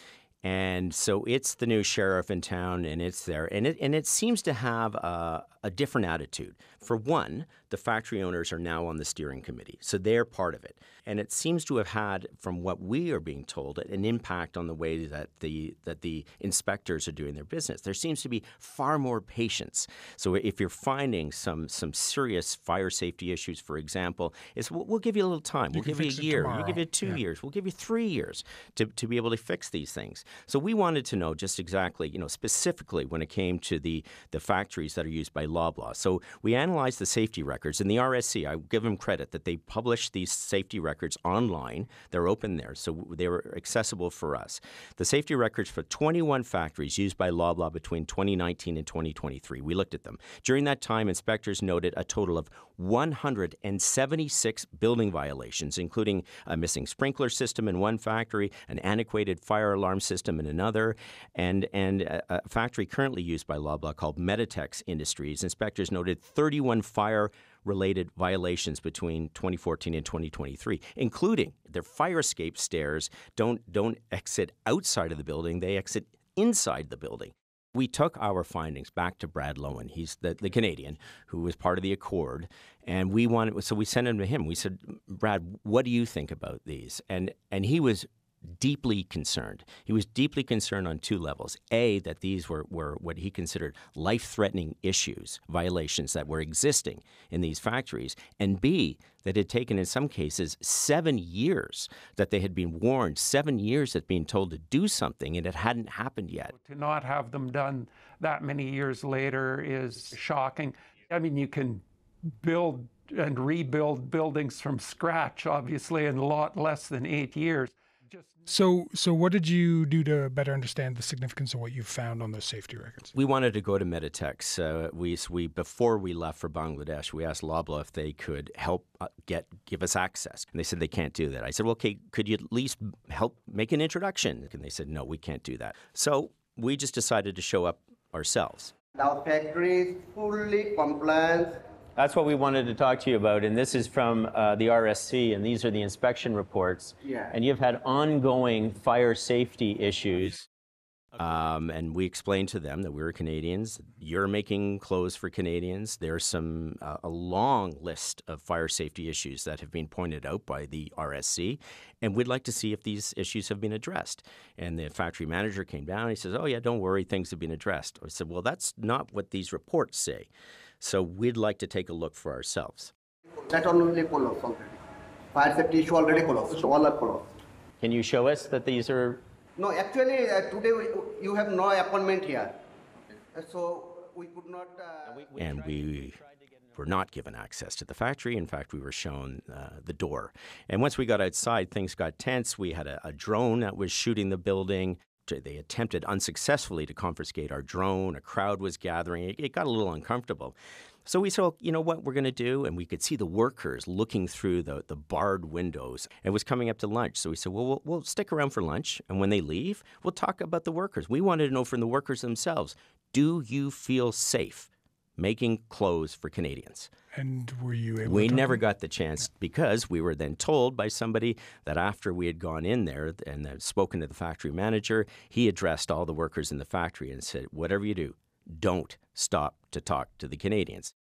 And so it's the new sheriff in town, and it's there, and it and it seems to have a, a, different attitude. For one, the factory owners are now on the steering committee, so they're part of it, and it seems to have had, from what we are being told, an impact on the way that the that the inspectors are doing their business. There seems to be far more patience. So if you're finding some some serious fire safety issues, for example, is we'll, we'll give you a little time. You we'll give you a year. We'll give you two yeah. years. We'll give you three years to to be able to fix these things. So we wanted to know just exactly, you know, specifically when it came to the, the factories that are used by Loblaw. So we analyzed the safety records, and the RSC, I give them credit that they published these safety records online. They're open there, so they were accessible for us. The safety records for 21 factories used by Loblaw between 2019 and 2023. We looked at them. During that time, inspectors noted a total of 176 building violations, including a missing sprinkler system in one factory, an antiquated fire alarm system in another, and, and a, a factory currently used by Loblaw called Meditex Industries. Inspectors noted 31 fire related violations between 2014 and 2023, including their fire escape stairs don't, don't exit outside of the building, they exit inside the building. We took our findings back to Brad Lowen. He's the, the Canadian who was part of the Accord. And we wanted, so we sent him to him. We said, Brad, what do you think about these? And, and he was deeply concerned. He was deeply concerned on two levels. A, that these were, were what he considered life threatening issues, violations that were existing in these factories. And B, that it had taken, in some cases, seven years that they had been warned, seven years at being told to do something, and it hadn't happened yet. To not have them done that many years later is shocking. I mean, you can build and rebuild buildings from scratch, obviously, in a lot less than eight years. So, so what did you do to better understand the significance of what you found on those safety records? We wanted to go to Meditex. Uh, we, we before we left for Bangladesh, we asked Loblaw if they could help uh, get give us access, and they said they can't do that. I said, well, okay, could you at least help make an introduction? And they said, no, we can't do that. So we just decided to show up ourselves. Our factory is fully compliant that's what we wanted to talk to you about, and this is from uh, the RSC, and these are the inspection reports. Yeah. And you've had ongoing fire safety issues. Um, and we explained to them that we are Canadians. You're making clothes for Canadians. There's some uh, a long list of fire safety issues that have been pointed out by the RSC, and we'd like to see if these issues have been addressed. And the factory manager came down. And he says, "Oh yeah, don't worry, things have been addressed." I said, "Well, that's not what these reports say." So we'd like to take a look for ourselves. That only closed already. Fire safety issue already closed. So all are closed. Can you show us that these are? No, actually uh, today we, you have no appointment here, so we could not. Uh, and we were not given access to the factory. In fact, we were shown uh, the door. And once we got outside, things got tense. We had a, a drone that was shooting the building. They attempted unsuccessfully to confiscate our drone. A crowd was gathering. It, it got a little uncomfortable. So we said, well, you know what we're going to do? And we could see the workers looking through the, the barred windows. It was coming up to lunch. So we said, well, well, we'll stick around for lunch. And when they leave, we'll talk about the workers. We wanted to know from the workers themselves do you feel safe making clothes for Canadians? And were you able We never got the chance because we were then told by somebody that after we had gone in there and had spoken to the factory manager, he addressed all the workers in the factory and said, whatever you do, don't stop to talk to the Canadians.